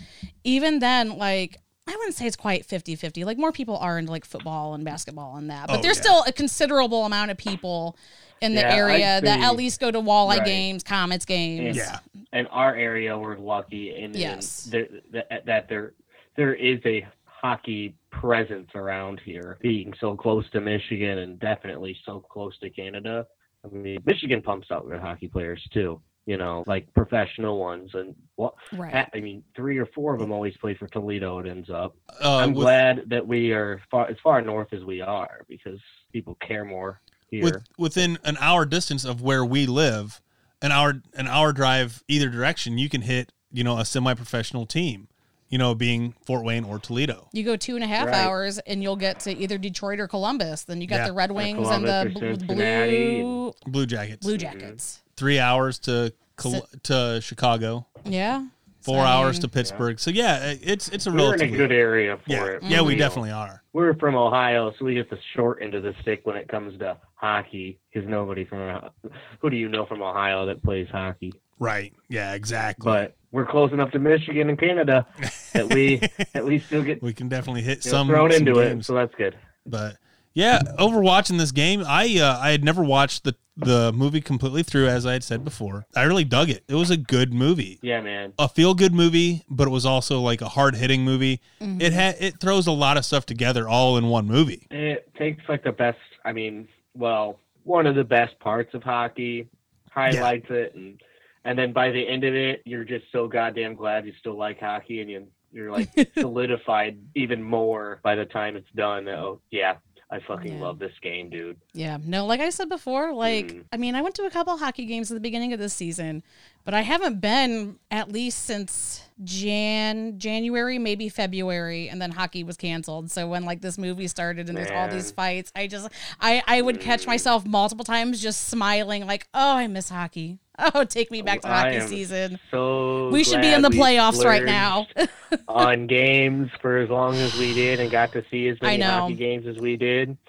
even then, like I wouldn't say it's quite 50-50. Like more people are into like football and basketball and that, but Oh, there's yeah. still a considerable amount of people in the Yeah, I'd area that say- at least go to Walleye Right. games, Comets games. Yeah. In our area, we're lucky, and and Yes. there, that, that there there is a hockey presence around here, being so close to Michigan and definitely so close to Canada. I mean, Michigan pumps out their hockey players too. You know, like professional ones, and what? Right. I mean, three or four of them always play for Toledo. It ends up. Uh, I'm with, glad that we are far, as far north as we are because people care more here. with, within an hour distance of where we live, an hour an hour drive either direction, you can hit you know a semi professional team, you know being Fort Wayne or Toledo. You go two and a half Right. hours and you'll get to either Detroit or Columbus. Then you got Yeah. the Red Wings and the Columbus or bl- Cincinnati blue Blue Jackets, Blue Jackets. three hours to Col- to Chicago, Yeah. four So, I hours mean- to Pittsburgh. So yeah, it's it's a We're in a relatively good area for yeah it. yeah we You Mm-hmm. know. definitely are. We're from Ohio, so we get the short end of the stick when it comes to hockey because nobody from who do you know from Ohio that plays hockey? Right. Yeah. Exactly. But we're close enough to Michigan and Canada that we that we still get we can definitely hit you know, some thrown some into it, games, so that's good. But Yeah, over watching this game, I uh, I had never watched the the movie completely through, as I had said before. I really dug it. It was a good movie, Yeah, man. a feel good movie, but it was also like a hard hitting movie. It had it throws a lot of stuff together all in one movie. It takes like the best. I mean, well, one of the best parts of hockey, highlights it, and and then by the end of it, you're just so goddamn glad you still like hockey, and you you're like solidified even more by the time it's done. Oh yeah, I fucking Yeah. love this game, dude. Yeah, no, like I said before, like Mm. I mean, I went to a couple hockey games at the beginning of this season, but I haven't been at least since Jan, January, maybe February, and then hockey was canceled. So when like this movie started and there's all these Man. fights, I just I I would catch Mm. myself multiple times just smiling like, "Oh, I miss hockey. Oh, take me back to I hockey am season." So We should be glad in the we playoffs right now. splurged on games for as long as we did, and got to see as I many know. hockey games as we did.